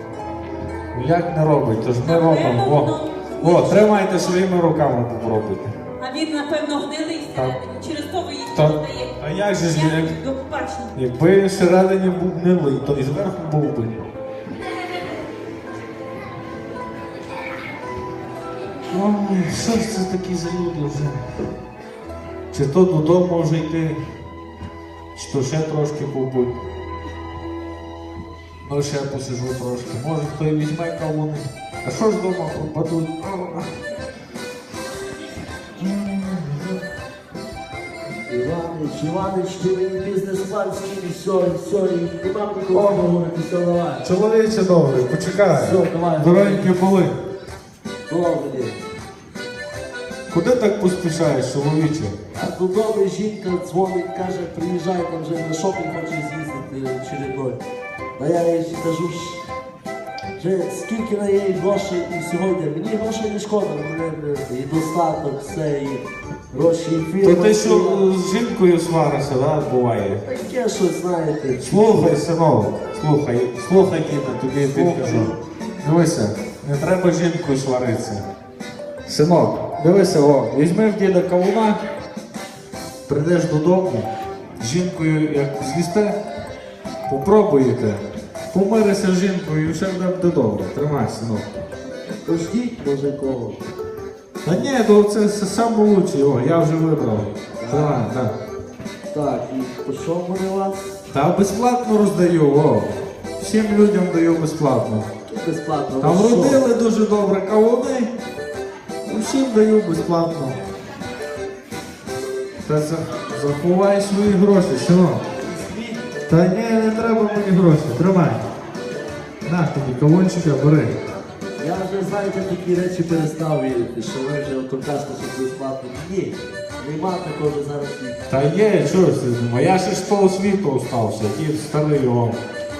Як не робить? То ж ми робимо. О, ну, о, тримайте своїми руками попробуйте. А він, напевно, гнилий всередині. Через то ви їх не даєте. Як же ж як- До побачення. Якби всередині був гнилий, то і зверху був би. Ой, що ж це такі за люди вже? Чи то додому вже йти, чи то ще трошки побудь. Ну ще посижу трошки. Може хто і візьме кавуни. А що ж вдома пропадуть? Іванич, Іванич, ти мені бізнес-план скинь, все, все, і нема нікого говорити, все, давай. Чоловіче добрий, почекай. Все, давай. Дорогенькі були. Добре. Куди так поспішаєш, чоловіче? А добре жінка дзвонить, каже, приїжджай, там вже на шопінг хоче з'їздити очередной. А я їй кажу, «Ш- вже скільки на її грошей і сьогодні. Мені грошей не шкода, мене е, і достаток, все, і гроші, і То фірма. ти що з жінкою сваришся, да, буває? Таке щось, знаєте. Слухай, синок, слухай, слухай, діда, тобі я підкажу. Дивися, не треба жінкою сваритися. Синок, дивися, о, візьми в діда кавуна, прийдеш додому, з жінкою як з'їсте, попробуєте, помирися з жінкою і все буде добре. Тримай, синок. Пождіть, може, кого. Та ні, то це, це саме лучше, о, я вже вибрав. Тримай, так. Так, і по що вас? Та безплатно роздаю, о. Всім людям даю безплатно. Безплатно. Там ви що? родили дуже добре кавуни. і Всім даю безплатно. Та за, заховай свої гроші, синок. Та ні, не треба мені гроші, тримай. На тобі кавунчика, бери. Я вже, знаєте, такі речі перестав вірити, що ви вже ото кажете, що безплатно. Ні, нема такого зараз. ні. Та є, чого ж ти думаєш? Я ще ж з того світу остався, дід старий о.